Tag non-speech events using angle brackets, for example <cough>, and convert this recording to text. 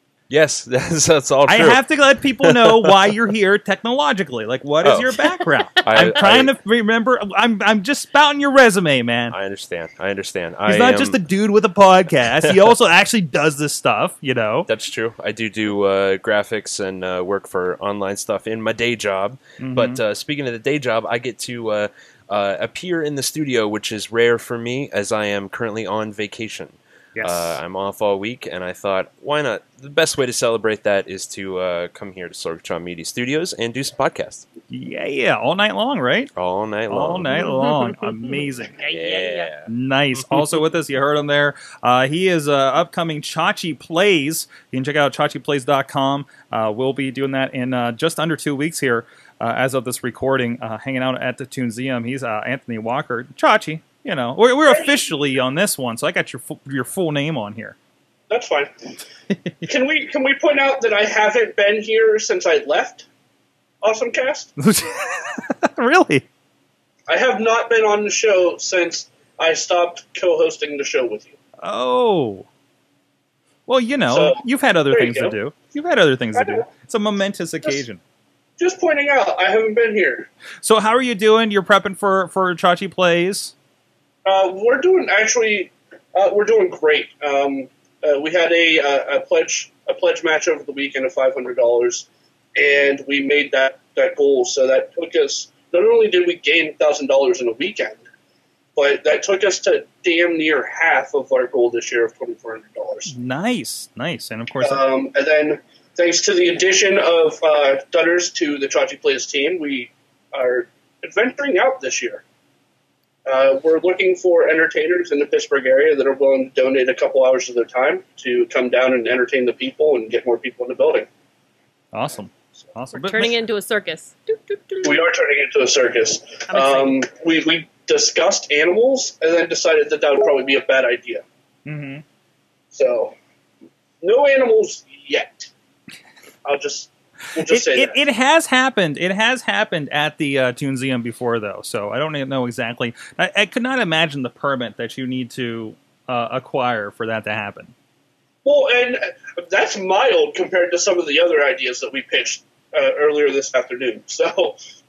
Yes, <laughs> that's, that's all true. I have to let people know why you're here technologically. Like, what is Oh. your background? <laughs> I- I'm trying I- to remember. I'm I'm just spouting your resume, man. I understand. I understand. He's I not am- just a dude with a podcast. He <laughs> also actually does this stuff. You know. That's true. I do do uh, graphics and uh, work for online stuff in my day job. Mm-hmm. But uh, speaking of the day job, I get to uh, uh, appear in the studio, which is rare for me as I am currently on vacation. Yes. Uh, I'm off all week, and I thought, why not? The best way to celebrate that is to uh, come here to Sorgatron Media Studios and do some podcasts yeah, yeah, all night long, right? all night long. All night long. <laughs> Amazing. Yeah, yeah, yeah. Yeah. Nice. <laughs> Also with us, you heard him there. Uh, he is uh, upcoming Chachi Plays. You can check out chachiplays.com. Uh, we'll be doing that in uh, just under two weeks here uh, as of this recording, uh, hanging out at the Toonseum. He's uh, Anthony Walker. Chachi, you know, we're, we're officially on this one, so I got your, fu- your full name on here. That's fine. can we can we point out that I haven't been here since I left? Awesome cast. <laughs> really? I have not been on the show since I stopped co-hosting the show with you. Oh. Well, you know, So, you've had other things to do. You've had other things I to do. It's a momentous occasion. just pointing out, I haven't been here. So how are you doing? You're prepping for for Chachi plays. Uh, we're doing actually, uh, we're doing great. Um, uh, we had a, uh, a pledge a pledge match over the weekend of five hundred dollars, and we made that that goal. So that took us. Not only did we gain thousand dollars in a weekend, but that took us to damn near half of our goal this year of twenty four hundred dollars. Nice, nice, and of course, Um, and then, thanks to the addition of uh, Dutters to the Chachi Plays team, we are adventuring out this year. Uh, we're looking for entertainers in the Pittsburgh area that are willing to donate a couple hours of their time to come down and entertain the people and get more people in the building. awesome, awesome. We're But- turning but- into a circus. We are turning into a circus. Um, we, we discussed animals and then decided that that would probably be a bad idea. Mhm. So, no animals yet. I'll just <laughs> we'll It, it, it has happened. It has happened at the uh, Toonseum before, though. So I don't know exactly. I, I could not imagine the permit that you need to uh, acquire for that to happen. Well, and that's mild compared to some of the other ideas that we pitched uh, earlier this afternoon. <laughs> So,